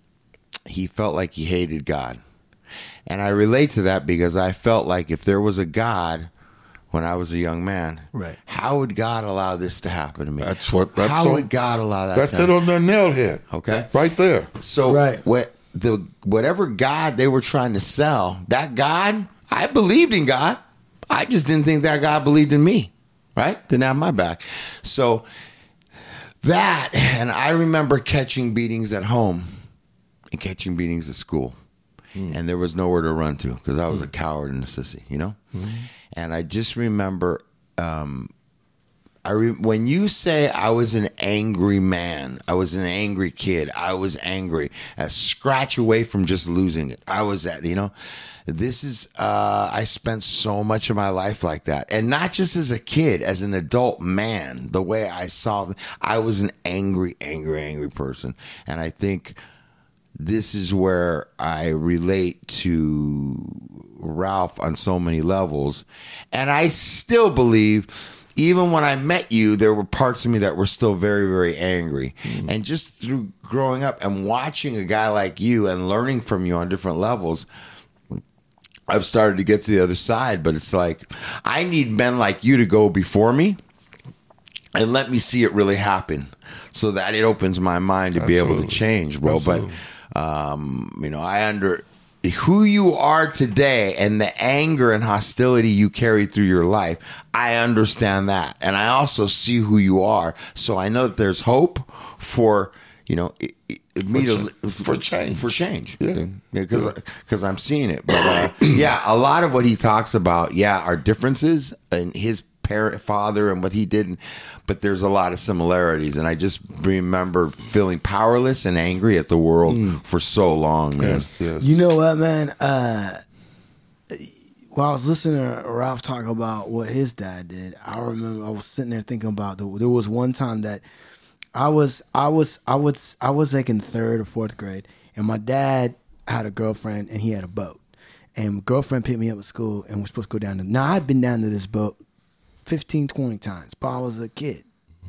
he felt like he hated God. And I relate to that because I felt like if there was a God when I was a young man, Right. how would God allow this to happen to me? That's what- that's how all- would God allow that That's to it happen? on the nail head. Okay. Right there. So Right. what the whatever God they were trying to sell, that God, I believed in God. I just didn't think that God believed in me. Right? Didn't have my back. So that and I remember catching beatings at home and catching beatings at school. And there was nowhere to run to because I was a coward and a sissy, you know? And I just remember I re- when you say I was an angry man, I was an angry kid, I was angry, a scratch away from just losing it. I was at, you know, this is, uh, I spent so much of my life like that. And not just as a kid, as an adult man, the way I saw, th- I was an angry, angry, angry person. And I think this is where I relate to Ralph on so many levels. And I still believe, even when I met you, there were parts of me that were still very, very angry. And just through growing up and watching a guy like you and learning from you on different levels, I've started to get to the other side. But it's like, I need men like you to go before me. And let me see it really happen, so that it opens my mind to be able to Absolutely. change, bro. Absolutely. But um, you know, I under who you are today and the anger and hostility you carry through your life. I understand that, and I also see who you are. So I know that there's hope for you know i i me For to cha- for change. for change. Yeah. because because I'm seeing it. But uh, yeah, a lot of what he talks about, yeah, are differences and his parent, father, and what he did. But there's a lot of similarities, and I just remember feeling powerless and angry at the world for so long, man. Hmm. Yes. You know what, man? Uh, while I was listening to Ralph talk about what his dad did, I remember I was sitting there thinking about the, there was one time that I was I was I was I was like in third or fourth grade, and my dad had a girlfriend and he had a boat, and my girlfriend picked me up at school and we're supposed to go down to. Now I'd been down to this boat 15, 20 times, but I was a kid,